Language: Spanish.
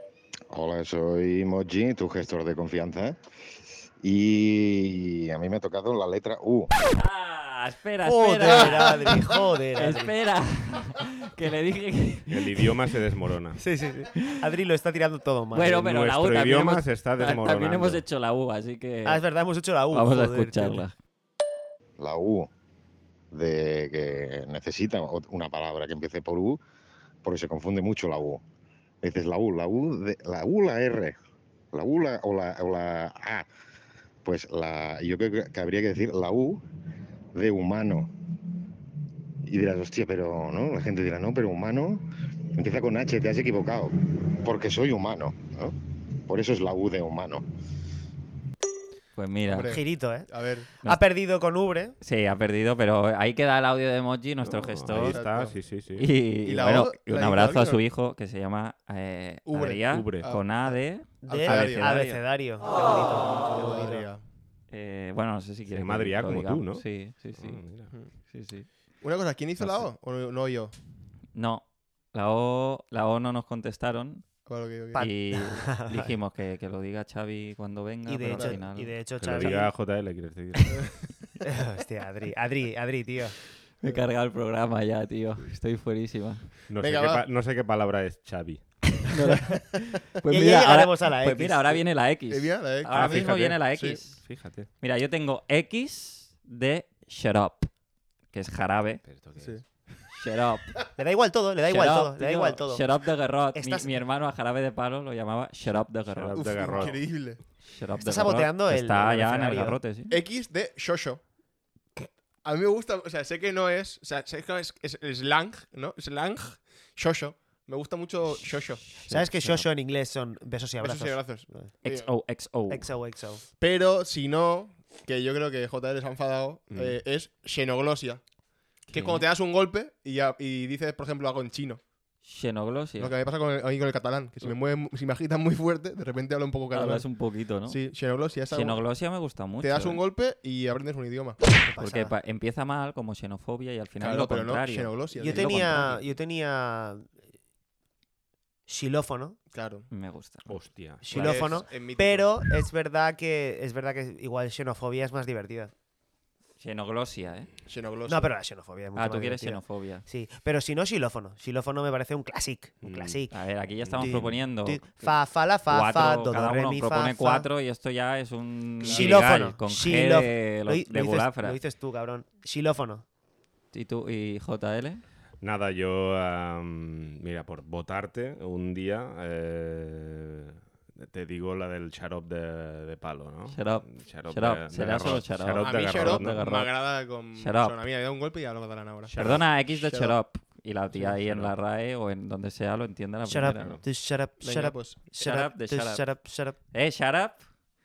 Hola, soy Moji, tu gestor de confianza. Y a mí me ha tocado la letra U. Ah, espera, Joder, espera. Adri, joder. Adri. Espera, que le dije que... El idioma se desmorona. Sí, sí, sí. Adri lo está tirando todo mal. Bueno, pero la U Nuestro también idioma hemos- se está ta- También desmoronando. hemos hecho la U, así que Ah, es verdad, hemos hecho la U. vamos a joder, escucharla. La U de que necesita ot- una palabra que empiece por U, porque se confunde mucho la U. Dices la U, la U, de- la U, la R, la U la, o, la, o la A. Pues la, yo creo que- que habría que decir la U de humano. Y dirás, hostia, pero no, la gente dirá, no, pero humano empieza con H, te has equivocado, porque soy humano, ¿no? Por eso es la U de humano. Pues mira, tío. Hombre. Girito, ¿eh? A ver. No. Ha perdido con Ubre. sí, ha perdido, pero ahí queda el audio de Emoji, nuestro No, Ahí gestor. está, sí, sí, sí. Y, ¿Y la bueno, O? y un ¿La abrazo a Ignavio? su hijo que se llama eh, Ubre, Adrián, Ubre. con A de... De Abecedario. abecedario. Qué bonito. Qué bonito. eh, bueno, no sé si quieres llama que Adrián lo como digamos. tú, ¿no? Sí, sí, sí, Ah, mira. sí, sí. Una cosa, ¿quién hizo No la sé. O? ¿O no, no yo? No, la O, la o no nos contestaron Claro, que- que- Pa- y dijimos que, que lo diga Xavi cuando venga, Y de pero hecho, al final... y de hecho Que lo Xavi- diga JL, quieres decir. Hostia, Adri, Adri, Adri, tío. Me he cargado el programa ya, tío. Estoy fuerísima. No, Venga, sé qué va. pa- no sé qué palabra es Xavi. Pues Y ya ahora, llegaremos a la pues X. mira, ahora viene la X. Eh, mira, la X. Ahora Ah, mismo fíjate. viene la Sí. X. Fíjate. Mira, yo tengo X de shut up, que es jarabe. Sí. Shut up. Le da igual todo, le da Shut igual up, todo, le da tío. igual todo. Shut up de Guerrot. Mi- Estás- Mi, hermano a jarabe de palo lo llamaba shut up de Guerrot. Shut Uf, de Garrot. increíble. Shut up de Está Guerrot. saboteando el- Está el ya en el escenario. garrote, sí. X de Shosho. A mí me gusta, o sea, sé que no es, o sea, sé que es, es el slang, ¿no? Slang, Shosho. Me gusta mucho Shosho. ¿Sabes que Shosho en inglés son besos y abrazos? Besos y abrazos. XO, XO. XO, XO. Pero si no, que yo creo que JR se ha enfadado, Mm. eh, es xenoglosia. Que es cuando te das un golpe y, ya- y dices, por ejemplo, algo en chino. Xenoglosia. Lo que me pasa con el, a mí con el catalán, que si me mueve, si me agitan muy fuerte, de repente hablo un poco catalán. Hablas un poquito, ¿no? Sí, xenoglosia. es algo- Xenoglosia me gusta mucho. te das un ¿eh? golpe y aprendes un idioma. Porque pa- empieza mal como xenofobia y al final Claro, lo pero no contrario. xenoglosia. Yo tío. tenía, contrario. yo tenía xilófono, Claro. me gusta. Hostia. xilófono, Es- es mítico. pero es verdad que es verdad que igual xenofobia es más divertida. Xenoglosia, ¿eh? Xenoglosia. No, pero la xenofobia es mucho Ah, más tú quieres divertida. xenofobia. Sí, pero si no xilófono, xilófono me parece un classic, un Mm. classic. A ver, aquí ya estamos Tin, proponiendo Ti- Fa, fa, la, fa, cuatro, fa, do, do, cada re, uno mi, fa, propone fa. cuatro y esto ya es un Xilófono, ilegal, con G xilóf- de, Lo, de hi- Ah, lo dices, Gulafra. lo dices tú, cabrón. Xilófono. ¿Y tú y JL? Nada, yo. am, mira, por votarte un día. eh, te digo la del charop de, de palo, ¿no? Shut up. Charop. Shut up. de- de Será Garrot. solo shut up. Charop A de mí Garrot, Xerop ¿no? me Garrot. agrada con Shut up. son. A mí me da un golpe y hablo catalán ahora. Perdona, X de Shut shut up. up. Y la tía ahí en la RAE o en donde sea lo entienda la Shut primera. up, tú shut up, Venga, shut up, pues. shut Shut up, up, de tú shut up. shut up, shut up. ¿Eh? ¿Shut up?